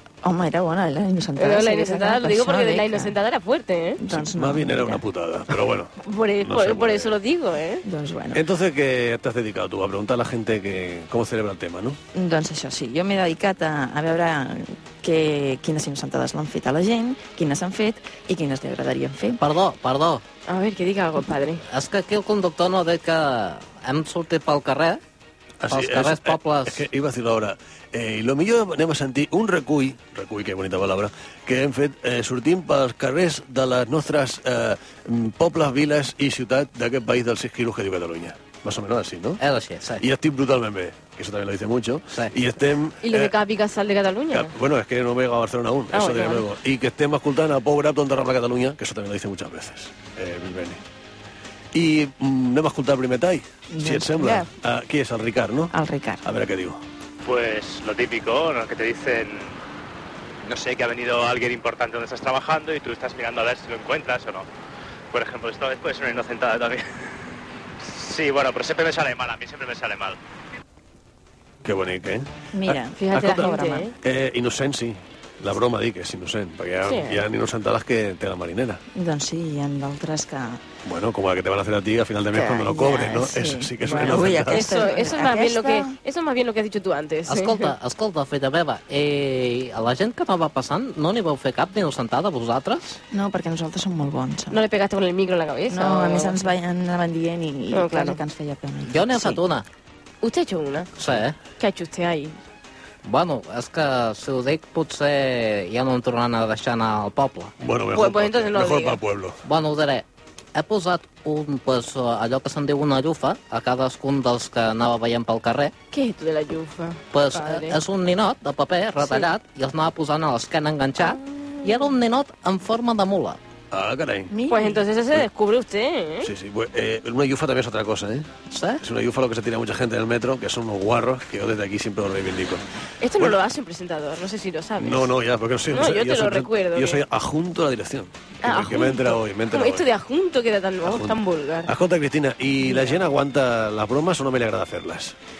Home, era bona, era innocentada. Pero la s'havia inocentada, cagat lo digo per això, porque de la Beca. inocentada era fuerte, ¿eh? Doncs no, Más bien era mira. una putada, pero bueno. Por, e- No por- sé, por bueno, eso lo digo, ¿eh? Doncs bueno. Entonces, ¿qué te has dedicado tú? A preguntar a la gente que, cómo celebra el tema, ¿no? Doncs això sí, jo m'he dedicat a, a veure que, quines innocentades l'han fet a la gent, quines han fet i quines li agradarien fer. Perdó, perdó. A ver, que diga algo, padre. És que aquí el conductor no ha dit que hem sortit pel carrer, pels carrers, eh, pobles... és que iba a decirlo ahora. Eh, I lo millor anem a sentir un recull, recull, que bonita paraula, que hem fet eh, sortint pels carrers de les nostres eh, mm, pobles, viles i ciutat d'aquest país dels 6 quilos que diu Catalunya. Más o menos así, ¿no? Era així, sí. Y estem brutalment bé, que eso también lo dice mucho. Sí. I estem... ¿Y lo eh, de Capica Sal de Cataluña? Cap- Bueno, es que no me he llegado a Barcelona aún, Ah, eso bueno, de vale. nuevo. Y que estemos escuchando a Pobre Upton de Rambla Cataluña, que eso también lo dice muchas veces, eh, Bill Benny. I mm, anem a escoltar primer tall, si Ja. et sembla. Ja. Ah, qui és, el Ricard, no? El Ricard. A veure què diu. Pues lo típico, ¿no? que te dicen, no sé, que ha venido alguien importante donde estás trabajando y tú estás mirando a ver si lo encuentras o no. Por ejemplo, esta vez puede ser una inocentada también. Sí, bueno, pero siempre me sale mal, a mí siempre me sale mal. Que bonic, eh? Mira, Fíjate la escolta, gente, broma. ¿eh? eh innocent, sí. La broma dic que és innocent, perquè hi ha, Sí. hi ha innocentades que té la marinera. Doncs sí, hi ha d'altres que... Bueno, com la que te van a hacer a ti a final de mes Que cuando lo ja, cobres, ¿no? sí. Eso sí que es Bueno, una ui, inocentada. aquesta- Eso, eso es más bien lo que, Aquesta- eso es más bien lo que has dicho tú antes. ¿eh? Escolta, escolta, filla meva, i a la gent que anava passant no n'hi vau fer cap ni sentada, vosaltres? No, perquè nosaltres som molt bons. No le pegaste con el micro en la cabeza. no o- a més ens va, anaven dient i, i No, no, clar, claro. que ens feia pena. Jo n'he fet una. Usted ha hecho una. Sí, eh? ¿Qué ha hecho usted ahí? Bueno, és que si ho dic potser ja no em tornaran a deixar anar al poble. Bueno, mejor, Pues- pues pa- entonces no lo mejor diga. para el pueblo. Bueno, ho diré. He posat un, pues, allò que se'n diu una llufa a cadascun dels que anava veient pel carrer. ¿Qué es esto de la yufa? Pues, padre? eh, és un ninot de paper retallat sí. i els anava posant a l'esquena enganxat i era un ninot en forma de mula. Ah, caray. Mira, Pues entonces ese descubre usted, ¿eh? Sí, sí. pues, eh, una yufa también es otra cosa, ¿eh? Sí? Es una yufa lo que se tira mucha gente en el metro, que son unos guarros, que yo desde aquí siempre lo reivindico. Esto no lo hace un presentador, no sé si lo sabes. No, no, ya, porque no soy... No, yo te lo soy- recuerdo, Yo que- soy adjunto a la dirección. Ah, que, que me ajunto. entra hoy, me entra Como hoy. Esto de ajunto queda tan, oh, Ajunto. tan vulgar. Escolta, Cristina, ¿y la gent aguanta las bromas o no me le agrada hacerlas?